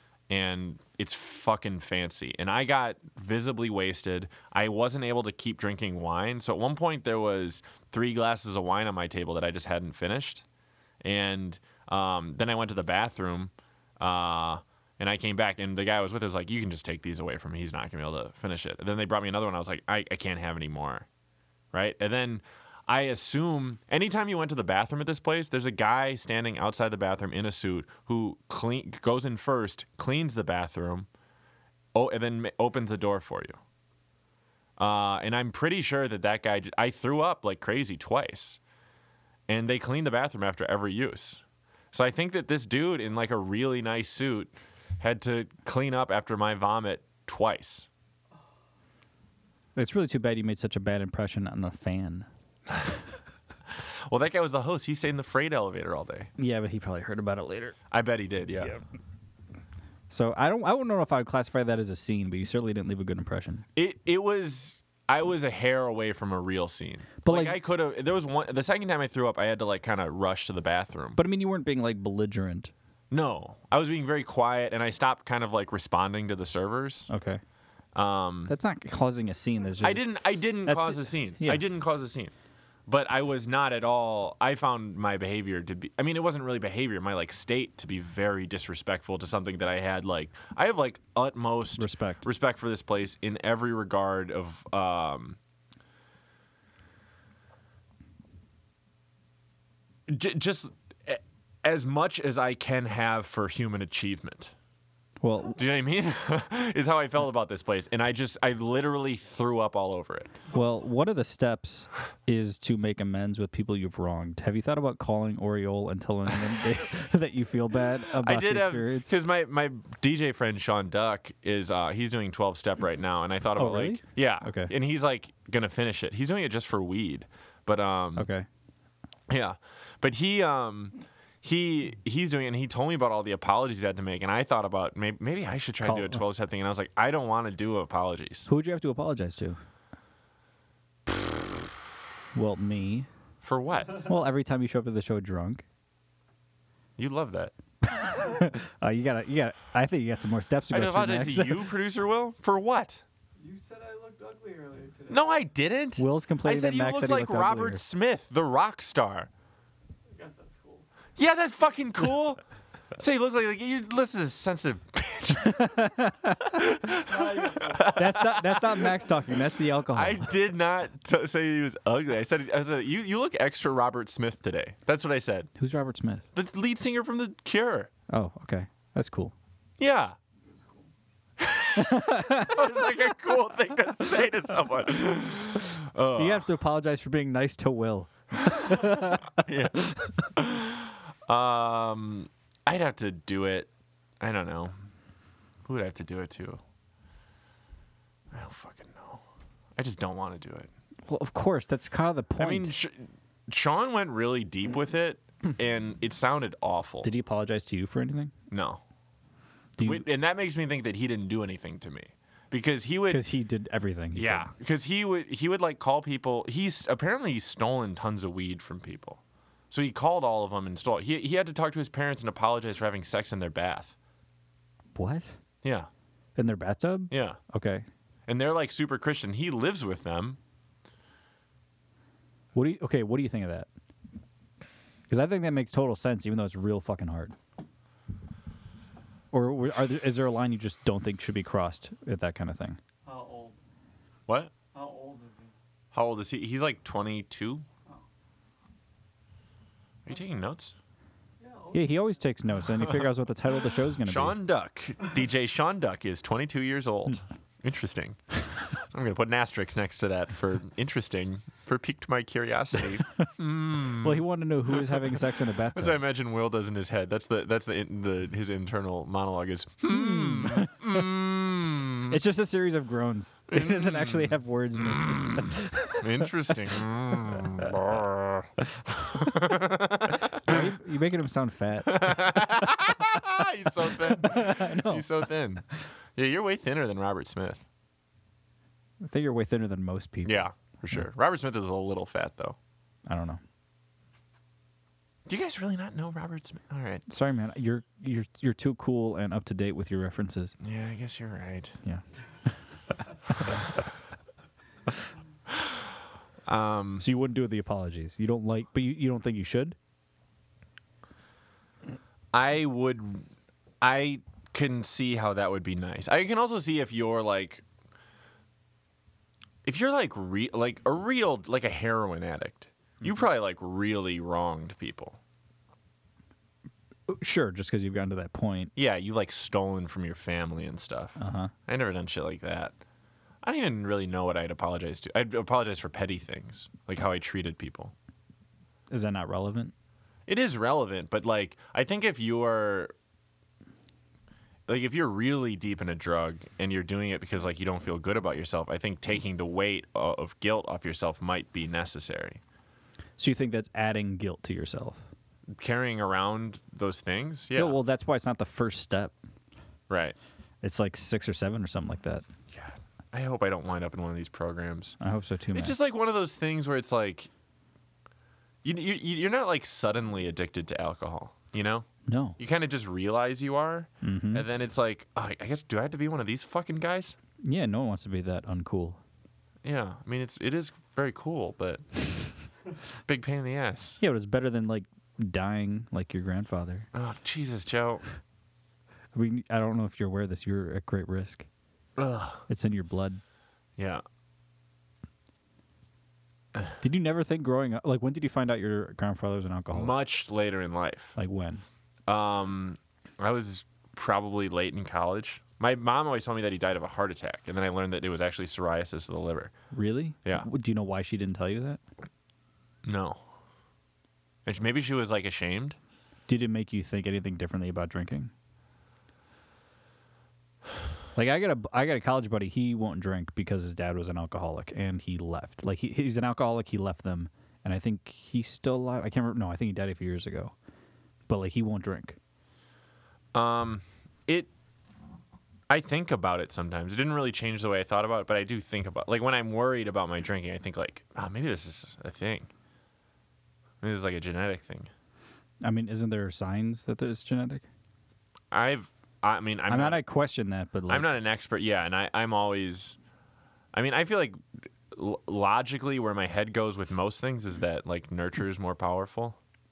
And it's fucking fancy. And I got visibly wasted. I wasn't able to keep drinking wine. So at one point there was three glasses of wine on my table that I just hadn't finished and um, then I went to the bathroom, uh, and I came back, and the guy I was with was like, "You can just take these away from me. He's not gonna be able to finish it." And then they brought me another one. I was like, "I, I can't have any more," right? And then I assume anytime you went to the bathroom at this place, there's a guy standing outside the bathroom in a suit who clean goes in first, cleans the bathroom, oh, and then ma- opens the door for you. Uh, and I'm pretty sure that that guy, j- I threw up like crazy twice and they clean the bathroom after every use. So I think that this dude in like a really nice suit had to clean up after my vomit twice. It's really too bad you made such a bad impression on a fan. Well, that guy was the host. He stayed in the freight elevator all day. Yeah, but he probably heard about it later. I bet he did. Yeah. So I don't. I don't know if I would classify that as a scene, but you certainly didn't leave a good impression. It it was I was a hair away from a real scene. But, But like, like- I could have there was one the second time I threw up, I had to like kind of rush to the bathroom. But I mean, you weren't being like belligerent. no, I was being very quiet and I stopped kind of like responding to the servers. Okay. Um, that's not causing a scene. That's just, I didn't. I didn't That's cause the- a scene. yeah. I didn't cause a scene. But I was not at all. I found my behavior to be. I mean, it wasn't really behavior. My like state to be very disrespectful to something that I had like. I have like utmost Respect. respect for this place in every regard of. um j- just a- as much as I can have for human achievement. Well, Do you know what I mean? is how I felt about this place, and I just I literally threw up all over it. well, one of the steps is to make amends with people you've wronged. Have you thought about calling Oriole and telling them they, that you feel bad about I did the have experience? because my my DJ friend Sean Duck is uh he's doing twelve step right now, and I thought Oh, about really? like yeah Okay. and he's like gonna finish it. He's doing it just for weed, but um okay. Yeah. But he um he he's doing it and he told me about all the apologies he had to make and I thought about maybe maybe I should try Call- to do a 12 step thing and I was like I don't want to do apologies Who would you have to apologize to? well, me. for what? Well, every time you show up to the show drunk, You love that. uh, you gotta, you gotta. I think you got some more steps to I go through apologize next. to you, producer Will, for what? You said I looked ugly earlier today. No, I didn't. Will's I complaining said that you Max look said he like looked Robert uglier. Smith, the rock star. I guess that's cool. Yeah, that's fucking cool. Say you look like, like you listen to this sensitive bitch. That's not, that's not Max talking. That's the alcohol. I did not t- say he was ugly. I said I said you you look extra Robert Smith today. That's what I said. Who's Robert Smith? The lead singer from The Cure. Oh, okay. That's cool. Yeah. that was like a cool thing to say to someone. Oh, You have to apologize for being nice to Will. Um, I'd have to do it. I don't know. Who would I have to do it to? I don't fucking know. I just don't want to do it. Well, of course. That's kind of the point. I mean, Sh- Sean went really deep with it, and it sounded awful. did he apologize to you for anything? No. Do you- Wait, and that makes me think that he didn't do anything to me because he would because he did everything. he Yeah, because he would he would like call people. He's apparently he's stolen tons of weed from people, so he called all of them and stole. He he had to talk to his parents and apologize for having sex in their bath. could. What? Yeah, In their bathtub? yeah, Okay. and they're like super Christian. He lives with them. What do you? Okay. What do you think of that? Because I think that makes total sense, even though it's real fucking hard. Or were- are there, is there a line you just don't think should be crossed at that kind of thing? How old? What? How old is he? How old is he? He's like twenty two. Are you taking notes? Yeah, old. Yeah, he always takes notes, and he figures out what the title of the show's going to be. Sean Duck, DJ Sean Duck is 22 years old. Interesting. I'm going to put an asterisk next to that for interesting, for piqued my curiosity. Well, he wanted to know who was having sex in a That's what I bathtub. imagine Will does in his head. That's the that's the in- the his internal monologue is. Hmm. mm, It's just a series of groans. It doesn't actually have words. in it. interesting. Mm, brr." You're making him sound fat. Ah, He's so thin. He's so thin. Yeah, you're way thinner than Robert Smith. I think you're way thinner than most people. Yeah, for sure. Robert Smith is a little fat though. I don't know. Do you guys really not know Robert Smith? All right. Sorry, man. You're you're you're too cool and up to date with your references. Yeah, I guess you're right. Yeah. Um, So you wouldn't do the apologies. You don't like, but you, you don't think you should. I would. I can see how that would be nice. I can also see if you're like, if you're like re- like a real like a heroin addict, you probably like really wronged Uh, people. Sure, just because you've gotten to that point. Yeah, you like stolen from your family and stuff. Uh huh. I never done shit like that. I don't even really know what I'd apologize to. I'd apologize for petty things, like how I treated people. Is that not relevant? It is relevant, but like I think if you are like if you're really deep in a drug and you're doing it because like you don't feel good about yourself, I think taking the weight o- of guilt off yourself might be necessary. So you think that's adding guilt to yourself? Carrying around those things, yeah, No, well, that's why it's not the first step. right. It's like six or seven or something like that. God, I hope I don't wind up in one of these programs. I hope so too. It's man. just like one of those things where it's like you, you you're not like suddenly addicted to alcohol, you know? no. You kind of just realize you are, and then it's like, oh, I guess do I have to be one of these fucking guys? Yeah, no one wants to be that uncool. Yeah, I mean it's it is very cool, but big pain in the ass. Yeah, but it's better than like dying like your grandfather. Oh Jesus, Joe. I mean, I don't know if you're aware of this. You're at great risk. Ugh. It's in your blood. Yeah. Did you never think growing up? Like, when did you find out Oh. your grandfather was an alcoholic? Much later in life, like when? um, I was probably late in college. My mom always told me that he died of a heart attack, and then I learned that it was actually psoriasis of the liver. Really? Yeah. W- Do you know why she didn't tell you that? No. And sh- maybe she was like ashamed. Did it make you think anything differently about drinking? Like I got a I got a college buddy. He won't drink because his dad was an alcoholic and he left. Like he, he's an alcoholic. He left them, and I think he's still alive. I can't remember. No, I think he died a few years ago. But like he won't drink. It. I think about it sometimes. It didn't really change the way I thought about it, but I do think about like when I'm worried about my drinking, I think like, oh, maybe this is a thing. Maybe this is like a genetic thing. I mean, isn't there signs that it's genetic? I've. I mean, I'm, I'm, not. I question that, but like, I'm not an expert. Yeah, and I, I'm always. I mean, I feel like l- logically, where my head goes with most things is that like nurture is more powerful.